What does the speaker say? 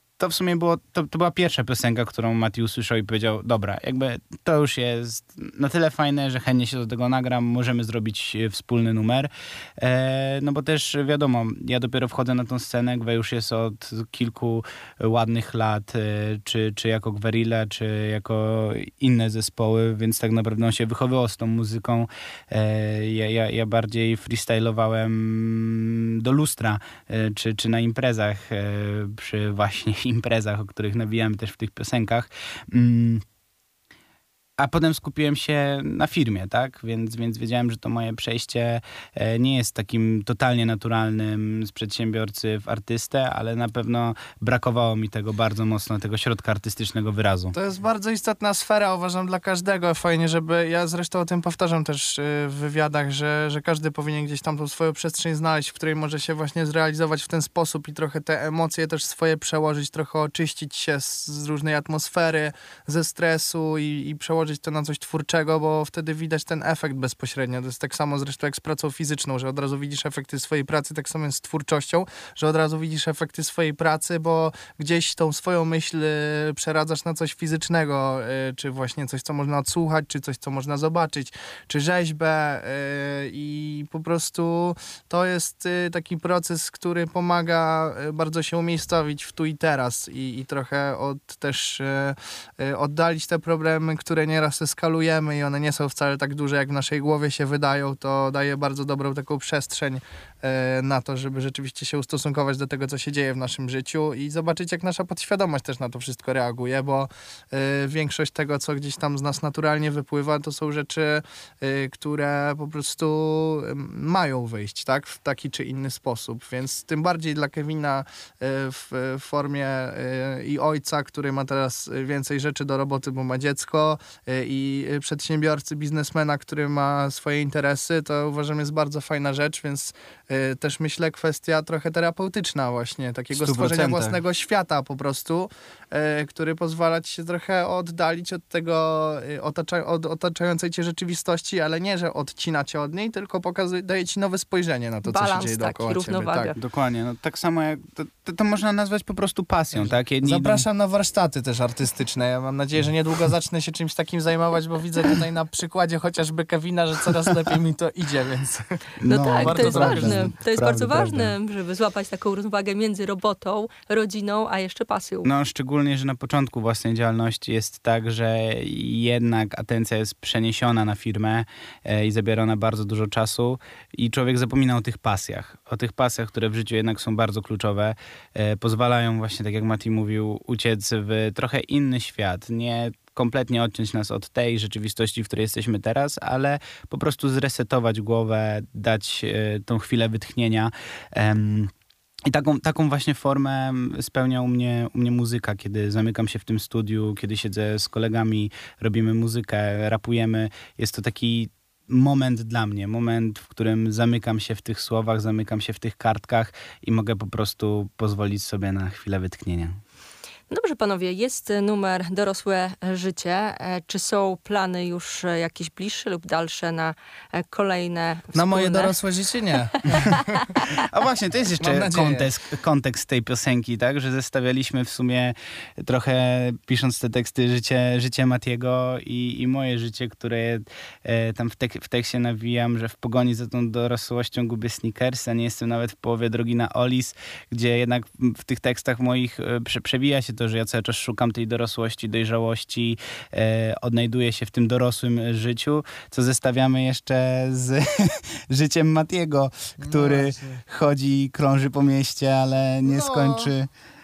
to w sumie było, to, to była pierwsza piosenka, którą Mati usłyszał i powiedział, dobra, jakby to już jest na tyle fajne, że chętnie się do tego nagram, możemy zrobić e, wspólny numer. E, no bo też wiadomo, ja dopiero wchodzę na tą scenę, Gwe już jest od kilku ładnych lat, e, czy, czy jako Gwerilla, czy jako inne zespoły, więc tak naprawdę on się wychowywał z tą muzyką. E, ja, ja, ja bardziej freestylowałem do lustra, e, czy, czy na imprezach e, przy właśnie imprezach, o których nawijamy też w tych piosenkach. Mm. A potem skupiłem się na firmie, tak? Więc, więc wiedziałem, że to moje przejście e, nie jest takim totalnie naturalnym z przedsiębiorcy w artystę, ale na pewno brakowało mi tego bardzo mocno, tego środka artystycznego wyrazu. To jest bardzo istotna sfera, uważam, dla każdego. Fajnie, żeby. Ja zresztą o tym powtarzam też y, w wywiadach, że, że każdy powinien gdzieś tam tą swoją przestrzeń znaleźć, w której może się właśnie zrealizować w ten sposób i trochę te emocje też swoje przełożyć, trochę oczyścić się z, z różnej atmosfery, ze stresu i, i przełożyć to na coś twórczego, bo wtedy widać ten efekt bezpośrednio. To jest tak samo zresztą jak z pracą fizyczną, że od razu widzisz efekty swojej pracy, tak samo jest z twórczością, że od razu widzisz efekty swojej pracy, bo gdzieś tą swoją myśl y, przeradzasz na coś fizycznego, y, czy właśnie coś, co można odsłuchać, czy coś, co można zobaczyć, czy rzeźbę y, i po prostu to jest taki proces, który pomaga bardzo się umiejscowić w tu i teraz i, i trochę od, też oddalić te problemy, które nie nieraz eskalujemy i one nie są wcale tak duże, jak w naszej głowie się wydają, to daje bardzo dobrą taką przestrzeń e, na to, żeby rzeczywiście się ustosunkować do tego, co się dzieje w naszym życiu i zobaczyć, jak nasza podświadomość też na to wszystko reaguje, bo e, większość tego, co gdzieś tam z nas naturalnie wypływa, to są rzeczy, e, które po prostu mają wyjść, tak? W taki czy inny sposób, więc tym bardziej dla Kevina w formie i ojca, który ma teraz więcej rzeczy do roboty, bo ma dziecko, i przedsiębiorcy, biznesmena, który ma swoje interesy, to uważam jest bardzo fajna rzecz, więc y, też myślę kwestia trochę terapeutyczna właśnie, takiego 100%. stworzenia własnego świata po prostu, który pozwala ci się trochę oddalić od tego, otacza, od otaczającej cię rzeczywistości, ale nie, że odcina cię od niej, tylko pokazuje, daje ci nowe spojrzenie na to, Balans, co się dzieje taki, dookoła ciebie. Tak. Dokładnie, no, tak samo jak, to, to, to, można nazwać po prostu pasją, tak? Jedni Zapraszam idą... na warsztaty też artystyczne, ja mam nadzieję, że niedługo zacznę się czymś takim zajmować, bo widzę tutaj na przykładzie chociażby Kevina, że coraz lepiej mi to idzie, więc... No, no tak, to jest ważne. To jest bardzo ważne, żeby złapać taką równowagę między robotą, rodziną, a jeszcze pasją. No, szczególnie, że na początku własnej działalności jest tak, że jednak atencja jest przeniesiona na firmę e, i zabiera ona bardzo dużo czasu i człowiek zapomina o tych pasjach. O tych pasjach, które w życiu jednak są bardzo kluczowe. E, pozwalają właśnie, tak jak Mati mówił, uciec w trochę inny świat. Nie kompletnie odciąć nas od tej rzeczywistości, w której jesteśmy teraz, ale po prostu zresetować głowę, dać e, tą chwilę wytchnienia. I taką, taką właśnie formę spełnia u mnie, u mnie muzyka, kiedy zamykam się w tym studiu, kiedy siedzę z kolegami, robimy muzykę, rapujemy. Jest to taki moment dla mnie, moment, w którym zamykam się w tych słowach, zamykam się w tych kartkach i mogę po prostu pozwolić sobie na chwilę wytchnienia. Dobrze, panowie, jest numer Dorosłe Życie. E, czy są plany już e, jakieś bliższe lub dalsze na e, kolejne wspólne? Na moje dorosłe życie nie. A właśnie, to jest jeszcze kontekst, kontekst tej piosenki, tak? Że zestawialiśmy w sumie trochę, pisząc te teksty, życie, życie Matiego i, i moje życie, które e, tam w, tek w tekście nawijam, że w pogoni za tą dorosłością gubię sneakers, a nie jestem nawet w połowie drogi na Olis, gdzie jednak w tych tekstach moich prze przewija się to, że ja cały czas szukam tej dorosłości, dojrzałości, e, odnajduję się w tym dorosłym życiu, co zestawiamy jeszcze z życiem Matiego, który no chodzi, krąży po mieście, ale nie no. skończy